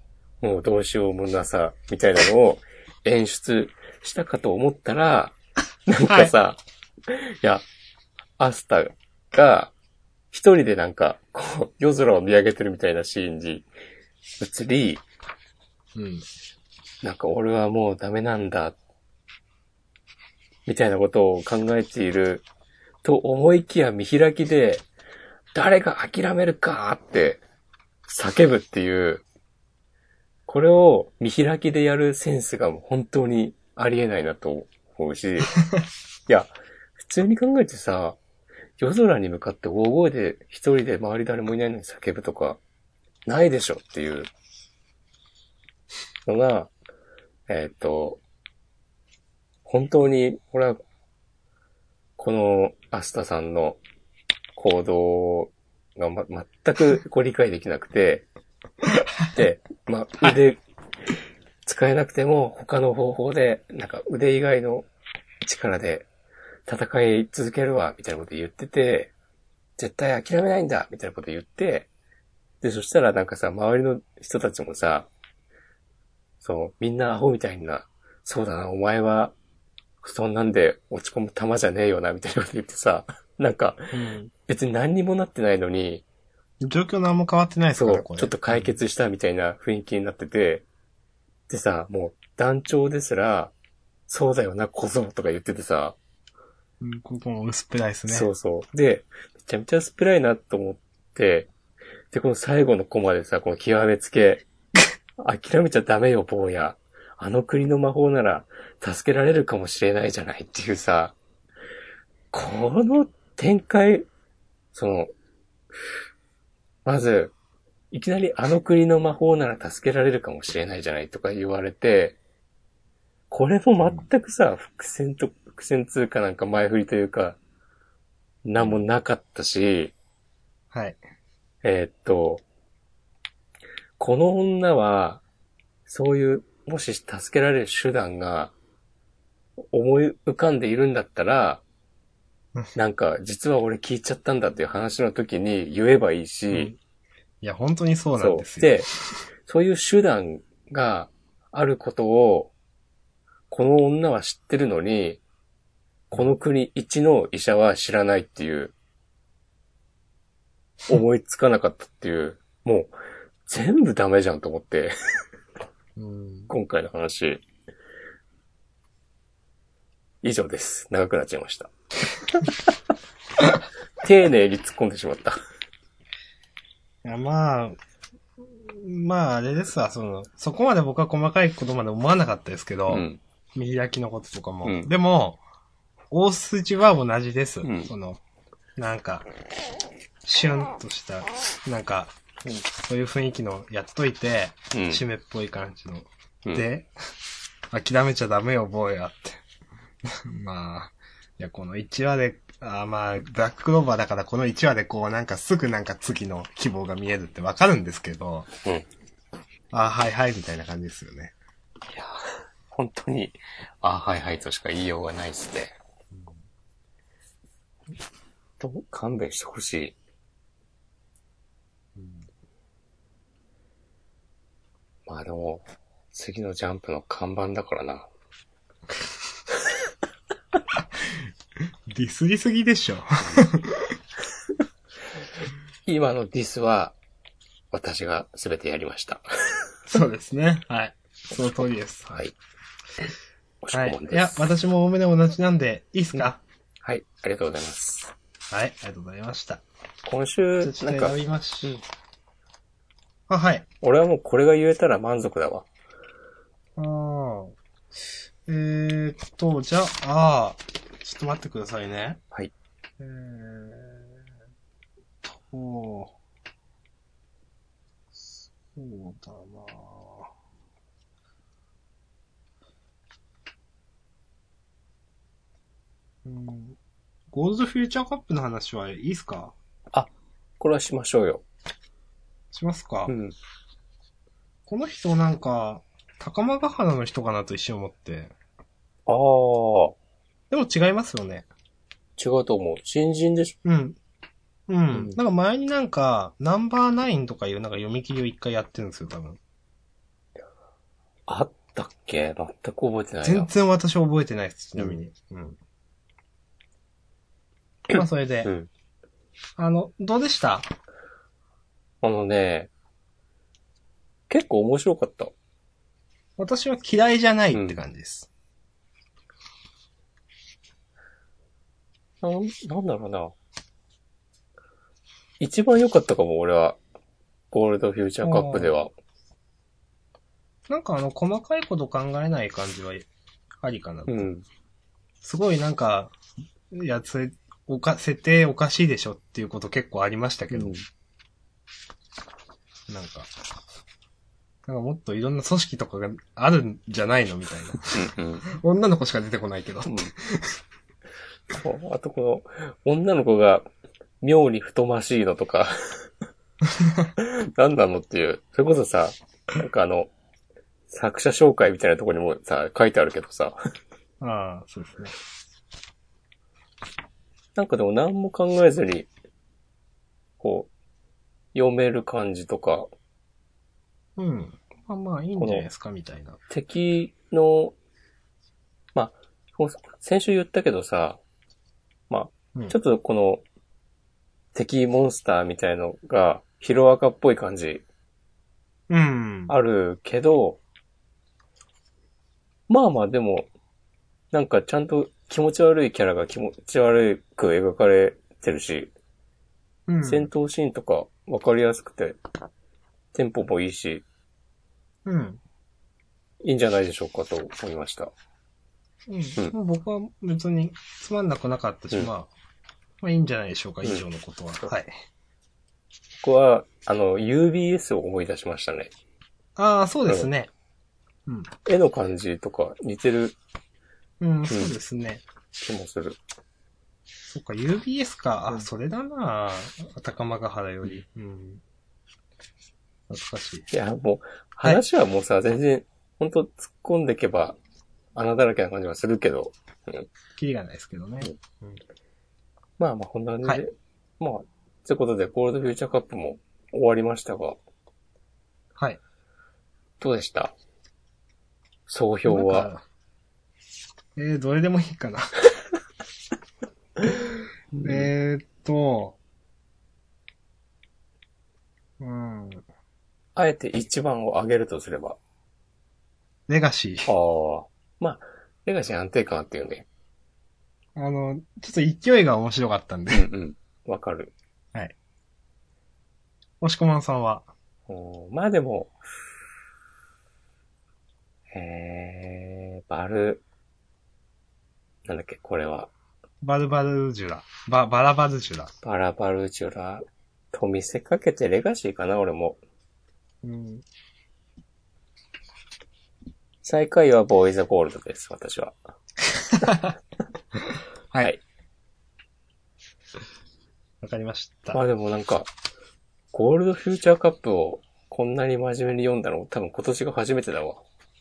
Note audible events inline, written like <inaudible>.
もうどうしようもなさ、みたいなのを演出したかと思ったら、なんかさ、い、や、アスタが、一人でなんか、こう、夜空を見上げてるみたいなシーンに移り、うん。なんか俺はもうダメなんだ、みたいなことを考えていると思いきや見開きで、誰が諦めるかって叫ぶっていう、これを見開きでやるセンスがもう本当にありえないなと思うし、いや、普通に考えてさ、夜空に向かって大声で一人で周り誰もいないのに叫ぶとか、ないでしょっていうのが、えっ、と、本当に、俺は、このアスタさんの行動が、ま、全くこう理解できなくて、で、まあ、腕、使えなくても他の方法で、なんか腕以外の力で戦い続けるわ、みたいなこと言ってて、絶対諦めないんだ、みたいなこと言って、で、そしたらなんかさ、周りの人たちもさ、そう、みんなアホみたいな、そうだな、お前は、そんなんで落ち込む玉じゃねえよな、みたいなこと言ってさ、 <laughs> なんか、うん。別に何にもなってないのに、状況何も変わってないですそから、うこ、れ。ちょっと解決したみたいな雰囲気になってて、でさ、もう、団長ですら、そうだよな、小僧とか言っててさ、うん。ここも薄っぺらいですね。そうそう。で、めちゃめちゃ薄っぺらいなと思って、で、この最後のコマでさ、この極めつ <laughs> け、諦めちゃダメよ、坊や。あの国の魔法なら助けられるかもしれないじゃないっていうさ、この展開、その、まず、いきなりあの国の魔法なら助けられるかもしれないじゃないとか言われて、これも全くさ、伏線と、伏線通貨なんか前振りというか、なんもなかったし、はい。えーっと、この女は、そういう、もし助けられる手段が、思い浮かんでいるんだったらうん、なんか、実は俺聞いちゃったんだっていう話の時に言えばいいし、うんいや、本当にそうなんですよ。で、そういう手段があることを、この女は知ってるのに、この国一の医者は知らないっていう、思いつかなかったっていう、もう、全部ダメじゃんと思って、うん。今回の話。以上です。長くなっちゃいました。丁寧に突っ込んでしまった。いや、まあ、まあ、あれですわ、その、そこまで僕は細かいことまで思わなかったですけど、うん。右焼きのこととかも。うんでも、大筋は同じです。うんその、なんか、シュンとした、なんか、そういう雰囲気のやっといて、うん締めっぽい感じの。うんで、諦めちゃダメよ、坊やって。 <laughs> まあ、いや、この1話で、あーまあ、ブラッククローバーだからこの1話でこう、なんかすぐなんか次の希望が見えるってわかるんですけど、うん。いあーはいはいみたいな感じですよね。や、本当に、あはいはいとしか言いようがないっすね。どう勘弁してほしい。まあでも、次のジャンプの看板だからな。ディスりすぎでしょ。 <laughs> 今のディスは、私が全てやりました。そうですね。はい。その通りです。はい。おしは込いん。いでや、す。私もおおむね同じなんで、いいっすか、はい、ありがとうございます。はい、ありがとうございました。今週そし、なんてか選、びましあ、はい。俺はもうこれが言えたら満足だわ。あーえーっと、じゃあ、あーちょっと待ってくださいね。はい。えーっと、そうだなうん、ゴールドフューチャーカップの話はいいですかこれはしましょうよ。しますか、うん。この人なんか、高間ヶ原の人かなと一瞬思って。ああ、でも違いますよね。違うと思う。新人でしうん。うん。んなんか前になんか、ナンバーナインとかいうなんか読み切りを一回やってるんですよ、多分。ょあったっけ全く覚えてない全な。然私覚えてないです、ちなみに。うん。まあそれで、うん。あの、どうでしたあのね、結構面白かった。私は嫌いじゃないって感じです。なん、なんだろうな。一番良かったかも、俺は。ゴールドフューチャーカップでは。なんかあの、細かいこと考えない感じは、ありかなと。うん。すごいなんか、いや、それ、おか、設定おかしいでしょっていうこと結構ありましたけど、うんなんか、なんかもっといろんな組織とかがあるんじゃないのみたいな。うん。うん女の子しか出てこないけど。そうあとこの、女の子が妙に太ましいのとか、何なのっていう。それこそさ、なんかあの、作者紹介みたいなところにもさ、書いてあるけどさ、ああ、そうですね。なんかでも何も考えずに、こう、読める感じとか、うん。まあまあ、いいんじゃないですか、みたいな。敵の、まあ、こう先週言ったけどさ、うん、ちょっとこの、敵モンスターみたいのが、ヒロアカっぽい感じうん。あるけど、まあまあでも、なんかちゃんと気持ち悪いキャラが気持ち悪く描かれてるし、うん、戦闘シーンとかわかりやすくて、テンポもいいし、うん。いいんじゃないでしょうかと思いました。うん。もう僕は別につまんなくなかったし、うんまあ、まあいいんじゃないでしょうか、うん以上のことは。そうはい。ここは、あの、UBS を思い出しましたね。ああ、そうですね。絵の感じとか似てるうん、そうですね。気もする。そっか、UBS か。あ、うんそれだな高間ヶ原より。うん。懐かしい。いや、もう、話はもうさ、全然、ほんと突っ込んでいけば、穴だらけな感じはするけど、キリがないですけどね。まあまあ、こんな感じで。はいまあ、ということで、ゴールドフューチャーカップも終わりましたが、はい。どうでした総評なんは。か。えー、どれでもいいかな。えーっと、うん、あえて一番を上げるとすれば。レガシー。ああ。まあ、レガシー安定感あっていうね。あの、ちょっと勢いが面白かったんで。うんうん。わかる。押しこまんさんは。うんまあでも、えーっバル、なんだっけ、これは。バルバルジュラ。バ、バラバルジュラ。バラバルジュラと見せかけてレガシーかな、俺も。うん。最下位はボーイザゴールドです、私 <laughs> は。はい。はいわかりました。まあでもなんか、ゴールドフューチャーカップをこんなに真面目に読んだの、多分今年が初めてだわ。